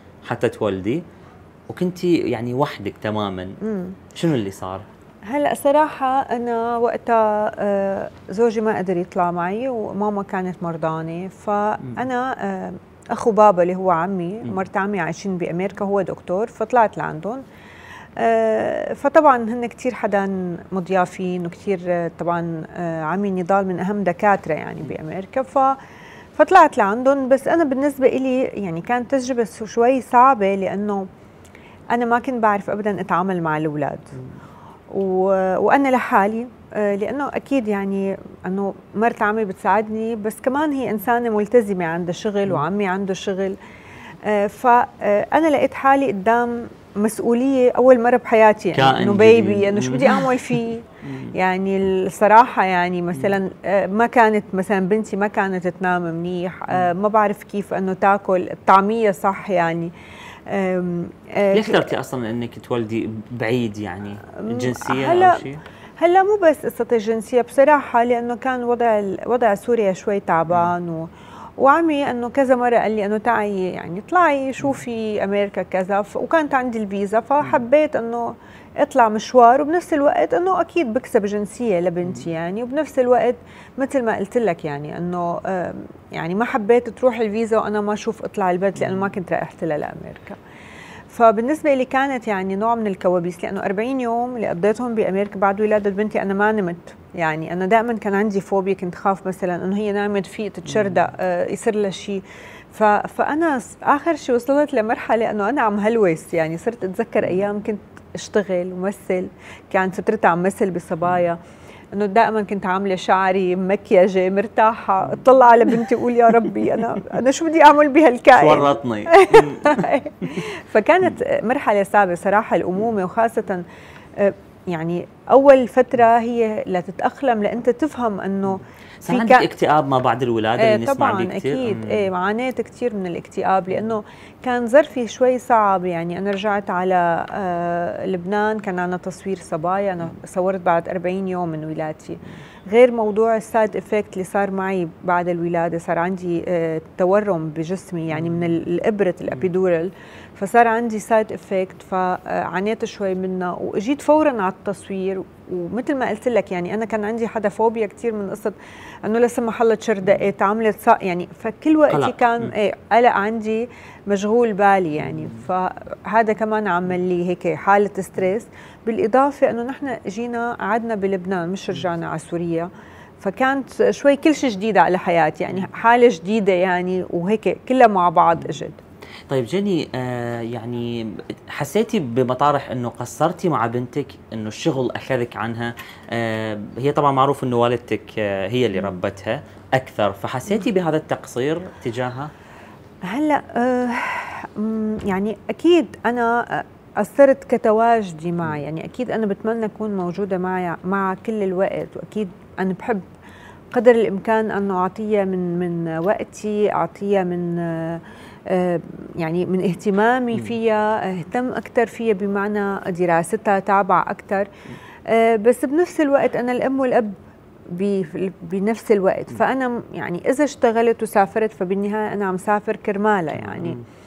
حتى تولدي وكنتي يعني وحدك تماما مم. شنو اللي صار؟ هلأ صراحة أنا وقتها آه، زوجي ما قدر يطلع معي وماما كانت مرضانة فأنا آه، أخو بابا اللي هو عمي. مرت عمي عايشين بأمريكا هو دكتور فطلعت لعندهم فطبعا هن كتير حدا مضيافين وكتير آه، طبعا آه، عمي نضال من أهم دكاترة يعني بأمريكا. ف فطلعت لعندهم. بس أنا بالنسبة إلي يعني كانت تجربة شوي صعبة لأنه أنا ما كنت بعرف أبدا أتعامل مع الأولاد. و... وأنا لحالي آه، لأنه أكيد يعني أنه مرت عمي بتساعدني. بس كمان هي إنسانة ملتزمة عندها شغل وعمي عنده شغل. آه، فانا لقيت حالي قدام مسؤولية أول مرة بحياتي يعني إنه. بيبي إنه شو بدي. أعمل فيه؟ يعني الصراحة يعني مثلا آه، ما كانت مثلا بنتي ما كانت تنام منيح آه، ما بعرف كيف إنه تاكل. الطعمية صح يعني. آه، ليش اخترتي أصلا إنك تولدي بعيد يعني؟ الجنسية هلا- أو شيء؟ هلا مو بس قصة الجنسية بصراحة لأنه كان وضع وضع سوريا شوي تعبان و وعمي إنه كذا مرة قال لي إنه تعي يعني اطلعي شوفي أمريكا كذا. وكانت عندي الفيزا فحبيت إنه اطلع مشوار. وبنفس الوقت إنه أكيد بكسب جنسية لبنتي يعني. وبنفس الوقت مثل ما قلت لك يعني إنه يعني ما حبيت تروح الفيزا وأنا ما أشوف أطلع البلد لأنه ما كنت رايحت لها لأمريكا. فبالنسبة لي كانت يعني نوع من الكوابيس لأنه 40 يوم اللي قضيتهم بأمريكا بعد ولادة بنتي أنا ما نمت. يعني أنا دائما كان عندي فوبيا كنت خاف مثلا إنه هي نامت في تتشردق آه، يصير لها شيء. فأنا آخر شيء وصلت لمرحلة إنه أنا عم هلوس. يعني صرت أتذكر أيام كنت أشتغل ومثل كانت فترتها عم مثل بصبايا. إنه دائما كنت عاملة شعري مكياجة مرتاحة. اطلع على بنتي وأقول يا ربي أنا أنا شو بدي أعمل بهالكائن؟ ورطني فكانت مرحلة صعبة صراحة الأمومة وخاصة آه، يعني أول فترة هي لتتاقلم لانت تفهم إنه في عندك كا- اكتئاب ما بعد الولادة إيه طبعا أكيد. مم. إيه عانيت كثير من الاكتئاب لأنه كان ظرفي شوي صعب. يعني أنا رجعت على آه لبنان كان عنا تصوير صبايا. أنا صورت بعد 40 يوم من ولادتي. غير موضوع السايد إفكت اللي صار معي بعد الولادة صار عندي آه تورم بجسمي يعني من ال- الإبرة الأبيدورال. فصار عندي سايد إفكت فعانيت شوي منها. وإجيت فورا على التصوير. ومثل ما قلت لك يعني أنا كان عندي حدا فوبيا كثير من قصة إنه لا سمح الله تشردقت عملت صا يعني فكل وقتي قلق. كان. إيه قلق عندي مشغول بالي يعني. فهذا كمان عمل لي هيك حالة ستريس. بالإضافة إنه نحن جينا قعدنا بلبنان مش رجعنا على سوريا. فكانت شوي كل شيء جديد على حياتي يعني حالة جديدة يعني وهيك كلها مع بعض إجت. طيب جيني آه يعني حسيتي بمطارح إنه قصرتي مع بنتك إنه الشغل أخذك عنها؟ آه هي طبعا معروف إنه والدتك آه هي اللي ربتها أكثر فحسيتي بهذا التقصير تجاهها؟ هلأ آه يعني أكيد أنا قصرت كتواجدي معي يعني أكيد أنا بتمنى أكون موجودة معي مع كل الوقت وأكيد أنا بحب قدر الإمكان انه اعطيها من من وقتي اعطيها من آه، يعني من اهتمامي. فيها أهتم أكثر فيها بمعنى دراستها تابع أكثر آه، بس بنفس الوقت أنا الأم والأب بنفس الوقت. فأنا يعني إذا اشتغلت وسافرت فبالنهاية أنا عم سافر كرمالها يعني.